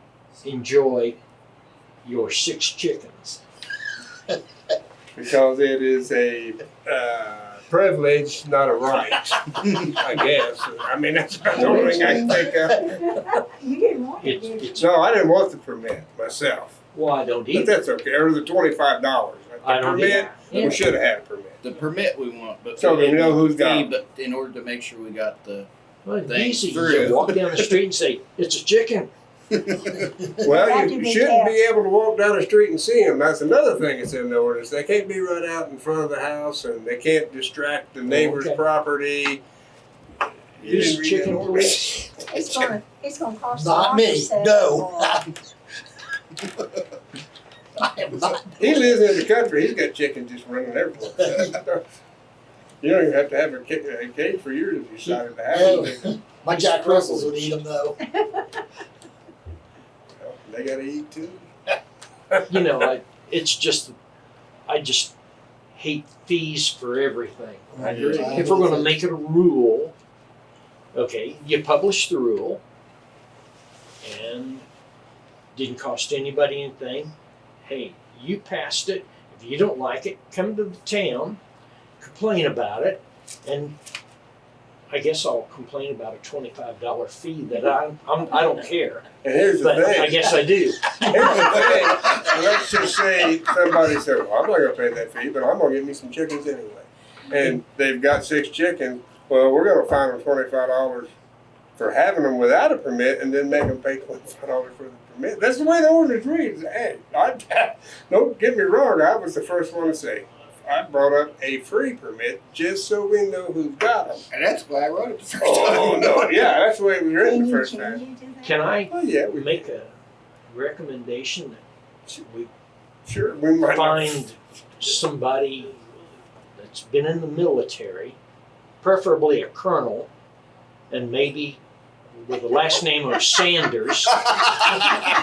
enjoy your six chickens. because it is a uh, privilege, not a right. I guess. I mean, that's the only thing I can think of. You didn't want it, It's, did you? it's, No, I didn't want the permit myself, well, I don't but either. that's okay. Or the twenty-five dollars. I don't permit. either. We should have had a permit. the permit we want, but So we know who's got Yeah, it. But in order to make sure we got the Well, it's Thanks easy. You through. just walk down the street and say, it's a chicken. Well, That you could be shouldn't be able to walk down the street and see them. That's another thing that's in the ordinance. They can't be run out in front of the house and they can't distract the neighbor's Okay. property. You Use didn't read that chicken ordinance? police. It's gonna, it's gonna cost. a Not lot to me, set no. it up. I am not. He lives in the country, he's got chickens just running everywhere. You don't even have to have a cage, a cage for yours if you decided to have it. My Jack Russells would eat them though. They gotta eat too. You know, I, it's just, I just hate fees for everything. I agree. If we're gonna make it a rule, okay, you publish the rule and didn't cost anybody anything. Hey, you passed it. If you don't like it, come to the town, complain about it, and I guess I'll complain about a twenty-five dollar fee that I, I'm, I don't care, And here's the but I thing, guess I do. here's the thing, let's just say somebody said, well, I'm not gonna pay that fee, but I'm gonna get me some chickens anyway. And they've got six chickens, well, we're gonna fine them twenty-five dollars for having them without a permit and then make them pay twenty-five dollars for the permit. That's the way the ordinance reads. Hey, I, don't get me wrong, I was the first one to say, I brought up a free permit just so we know who's got them. and that's why I wrote it the first Oh, time. no, yeah, that's the way it was Can written the you, first can time. you do that? Can I Oh, yeah, we make a recommendation that we sure, we might. not- find somebody that's been in the military, preferably a colonel, and maybe with the last name of Sanders,